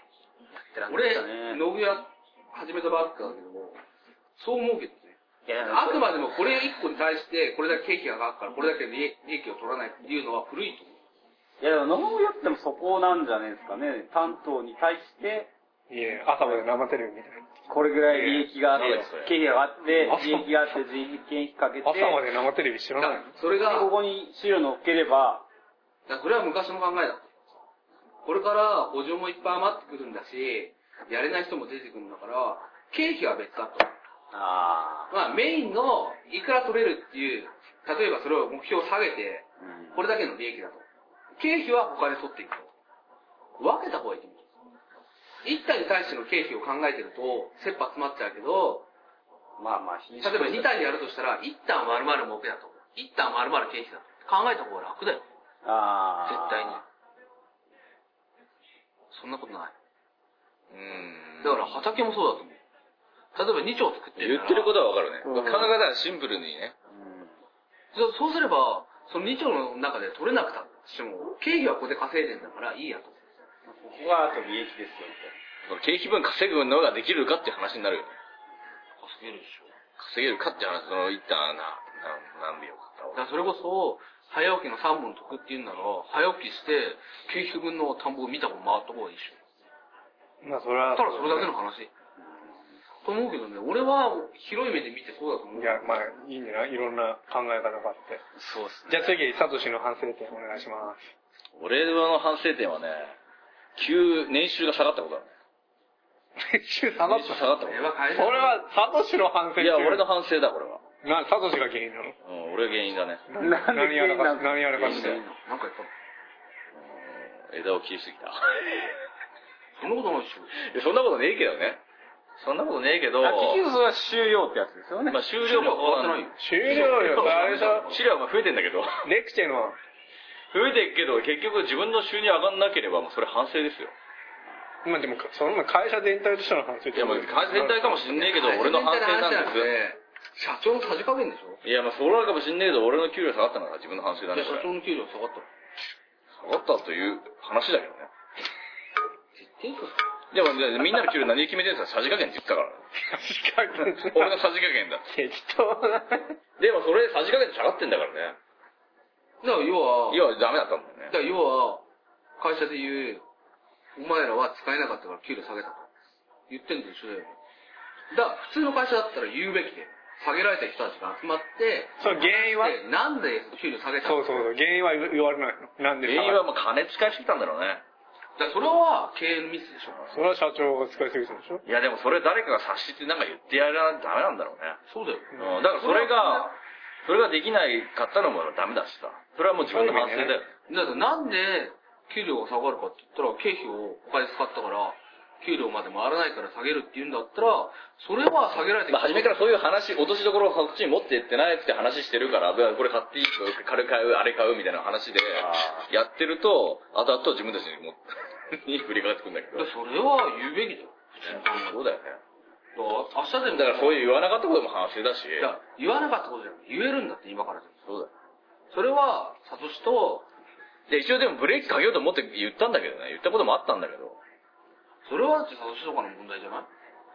俺、農業や始めたばっかだけども、そう思うけどね。いやあくまでもこれ1個に対して、これだけ経費が上がるから、これだけ利益を取らないっていうのは古いと思う。いや、でも農業ってもそこなんじゃないですかね。担当に対して、いえ、朝まで生テレビみたいな。これぐらい利益があっていやいやそれ、経費があって朝、利益があって、人件費かけて、朝まで生テレビ知らだないのそれが、ここに資料乗っければ、だからそれは昔の考えだ。これから補助もいっぱい余ってくるんだし、やれない人も出てくるんだから、経費は別だと。あまあメインのいくら取れるっていう、例えばそれを目標を下げて、これだけの利益だと。経費は他で取っていくと。分けた方がいいと思う。一体に対しての経費を考えてると、切羽詰まっちゃうけど、まあまあ、例品え種ば2単やるとしたら、1単丸々儲けだと。1単丸々経費だと。考えた方が楽だよ。あ絶ー対に。そんなことない。うん。だから畑もそうだと思う。例えば2丁作って言ってることとはわかるね。考え方はシンプルにね。そうそうすれば、その2丁の中で取れなくたとしても、経費はここで稼いでんだからいいやと。ここがあと利益ですよ、みた経い費分稼ぐのができるかっていう話になるよね。稼げるでしょ。稼げるかっていう話、その一旦な、な何秒かだからそれこそ、早起きの3本得っていうんなら、早起きして、景気分の田んぼを見たこと回った方がいいでしょ。まあ、それは。ただそれだけの話。と思うけどね、俺は広い目で見てそうだと思う。いや、まあ、いいんじゃないいろんな考え方があって。そうっすじゃあ次、サトシの反省点お願いします。俺の反省点はね、急、年収が下がったことある。下がっ年収下がったこそれはとた。会社それは、サトシの反省ある。いや、俺の反省だ、これは。な、サトシが原因なのうん、俺が原因だね。なんで何やらか原因し、何やらなのかして。なんかやっぱ、枝を切りすぎた。 そんなことないでしょ。いやそんなことねえけどね。そんなことねえけど、あ結局それは収容ってやつですよねまあ、終了も終わってないよ 終了よ、あれだ。資料は増えてんだけど。レクチェの、増えてっけど、結局自分の収入上がんなければ、もうそれ反省ですよ。まあでも、その会社全体としての反省いや、まあ、全体かもしんねえけど、俺の反省なんですね。社長のさじ加減でしょ。いや、まあ、それはかもしんねえけど、俺の給料下がったのが自分の反省だいね、やこ社れ。長の給料下がったら。下がったという話だけどね。徹底ですでも、でみんなの給料何決めてるんですかさじ加減って言ったから。確かに。俺のさじ加減だ。適当な。でも、それでさじ加減で下がってんだからね。だから要は、いや、ダメだったんだよねだか。ら要は、会社で言う、お前らは使えなかったから給料下げたと。言ってんのと一緒だよ。だから普通の会社だったら言うべきで、下げられた人たちが集まって、そう、原因はでなんで給料下げたそうのそうそう、原因は言われないの。なんで原因はもう金使いすぎたんだろうね。だからそれは経営のミスでしょ。それは社長が使いすぎたんでしょいや、でもそれ誰かが察してなんか言ってやらないとダメなんだろうね。そうだよ。うん、だからそれが、それができないかったのもダメだしさ。それはもう自分の反省だよ。だからなんで給料が下がるかって言ったら、経費をお金使ったから、給料まで回らないから下げるって言うんだったら、それは下げられてまあ、初めからそういう話、落としどころをこっちに持ってってないって話してるから、これ買っていいこれ買う、あれ買うみたいな話で、やってると、後々自分たちにも、に振りかかって くるんだけいやど。それは言うべきだよ。そうだよね。だから明日でもだからそういう言わなかったことも反省だし。いや、言わなかったことじゃん。言えるんだって、今からでも。そうだよ。それは、サトシと、で、一応でもブレーキかけようと思って言ったんだけどね。言ったこともあったんだけど。それはだってサトシとかの問題じゃない